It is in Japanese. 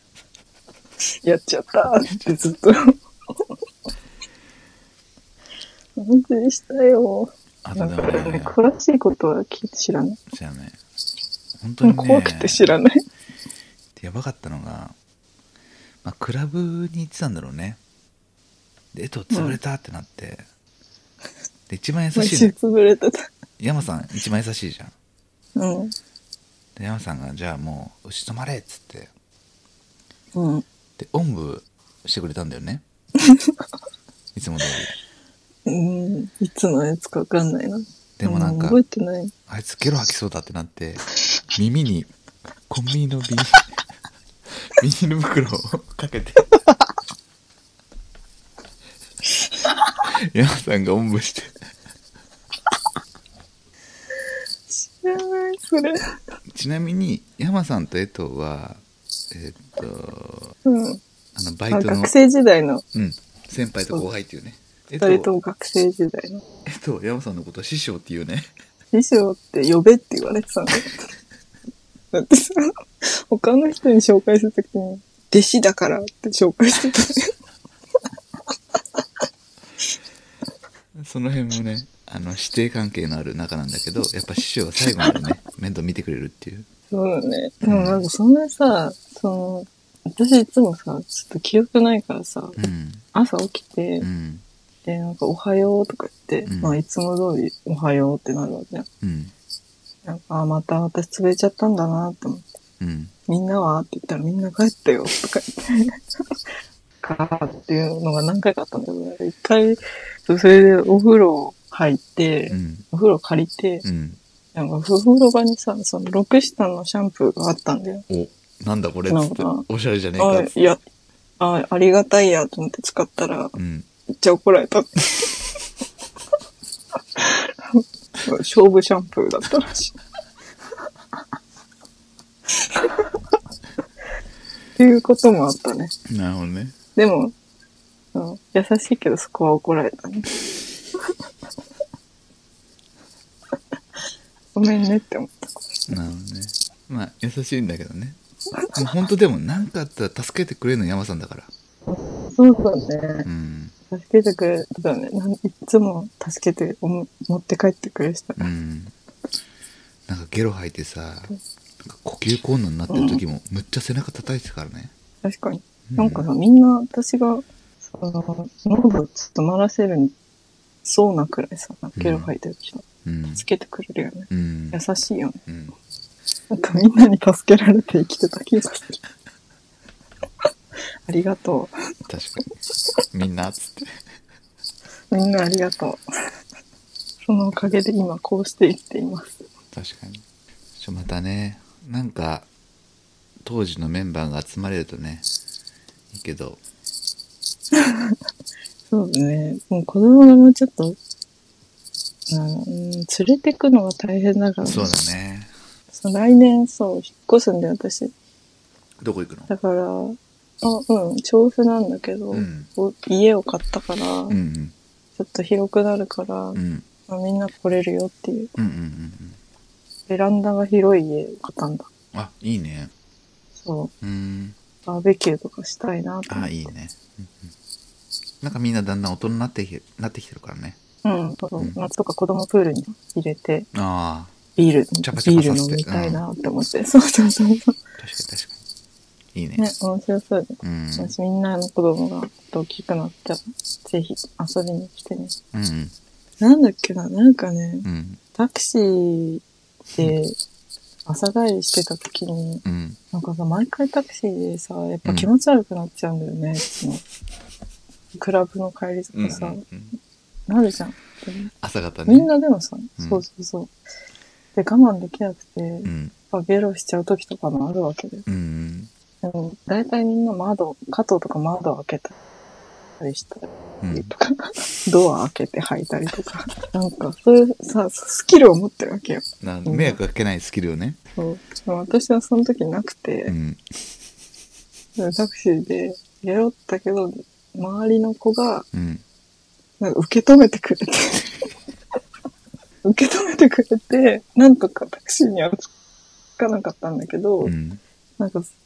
やっちゃったってずっと。反省したよ。あなとんでかもね、ね詳しいことは聞いて知らない。じゃあね本当にね怖くて知らない。やばかったのが、まあ、クラ ブに行ってたんだろうねでえっと潰れたってなって、で一番優毎し い週の潰れてた。山さん一番優しいじゃんうん。で山さんが「じゃあもう牛止まれ」っつってうん。でおんぶしてくれたんだ よねいつも通りうん。いつのやつかわかんないな。でもなんうか覚えてない。あいつゲロ吐きそうだってなって耳にコンビニのビニビニー ル袋をかけて山さんがおんぶして知らない、それ。ちなみに山さんと江藤はえーっとうん。あのバあイトの学生時代の、うん、先輩と後輩っていうね江二藤人とも学生時代の。江藤山さんのことを師匠っていうね師匠って呼べって言われてたん だよ。だってさ、他の人に紹介するときに、弟子だからって紹介してたんだよ。その辺もねあの師弟関係のある仲なんだけどやっぱ師匠は最後までね面倒見てくれるっていうそうだね。でもなんかそんなさ、その、私いつもさ、ちょっと記憶ないからさ、うん朝起きてう、んで、なんかおはようとか言って、うんまあいつも通りおはようってなるわけじゃん。うんなんか、あ、また私潰れちゃったんだなって思って。うんみんなはって言ったらみんな帰ったよとか言って。かっていうのが何回かあったんだけど、なんか一回、そうそれでお風呂入って、うんお風呂借りて、うんなんかお風呂場にさ、そのロクシタンのシャンプーがあったんだよ。おなんだこれっつってなんかおしゃれじゃねえかあっつっ、ていや、あ、ありがたいやと思って使ったら、うんめっちゃ怒られた。勝負シャンプーだったらしい。っていうこともあったね。なるほどねでも、うん、優しいけどそこは怒られたね。ごめんねって思った。なるほどねまあ優しいんだけ どねもう本当でも何かあったら助けてくれるの山さんだからそうだねう。ん助けてくれたね。なんいつも助けておも持って帰ってくれしたうら。んなんかゲロ吐いてさなんか呼吸困難になってる時もむっちゃ背中叩いてたからね確かに。うなんかさ、みんな私が、その、喉を詰まらせるそうなくらいさ、ゲロ吐いてる人、うん助けてくれるよね。うん優しいよね。うんなんかみんなに助けられて生きてた気がする。ありがと確かにみんなっつってう。みんなありがとう。そのおかげで今こうして生きています。確かにちょまたねなんか当時のメンバーが集まれるとねいいけどそうだね。もう子供がもうちょっと、うん、連れてくのが大変だから、そうだねそう来年そう、引っ越すんで私。どこ行くのだから、あ、うん、調布なんだけど、うんお家を買ったから、うちんょっと広くなるから、うんうんまあみんな来れるよっていう。うんうんうんベランダが広い家を買ったんだ。あいいねそう。うんバーベキューとかしたいなと思っあて。いいね、うんうん、なんかみんなだんだん大人になってきなってきてるからねうん。そううん夏とか子供プールに入れて、ああビール、チャパチャパビーさルせ飲てみたいなって思って。そうそうそうそ。確かに確かにいいうねね、面白そうで。うん私みんなの子供が大きくなったら、ぜひ遊びに来てね。うんうんなんだっけな、なんかね、うんタクシーで朝帰りしてた時に、うんなんかさ、毎回タクシーでさ、やっぱ気持ち悪くなっちゃうんだよね、そのクラブの帰りとうんうかさ、んうんなるじゃん。で朝方ねみんなでもさ、んそうそうそう。で、我慢できなくて、うやっんぱゲロしちゃう時とかもあるわけで。うんうんでも、大体みんな窓、加藤とか窓開けたりしたうんりとか、 ドア開けて吐いたりとか、なんか、そういうさ、スキルを持ってるわけよ。な迷惑かけないスキルをね、そう。でも私はその時なくて、うん、タクシーでやろったけど、周りの子が、うん、なんか受け止めてくれて、 受け止めてくれて、なんとかタクシーにはつかなかったんだけど、うん、なんか、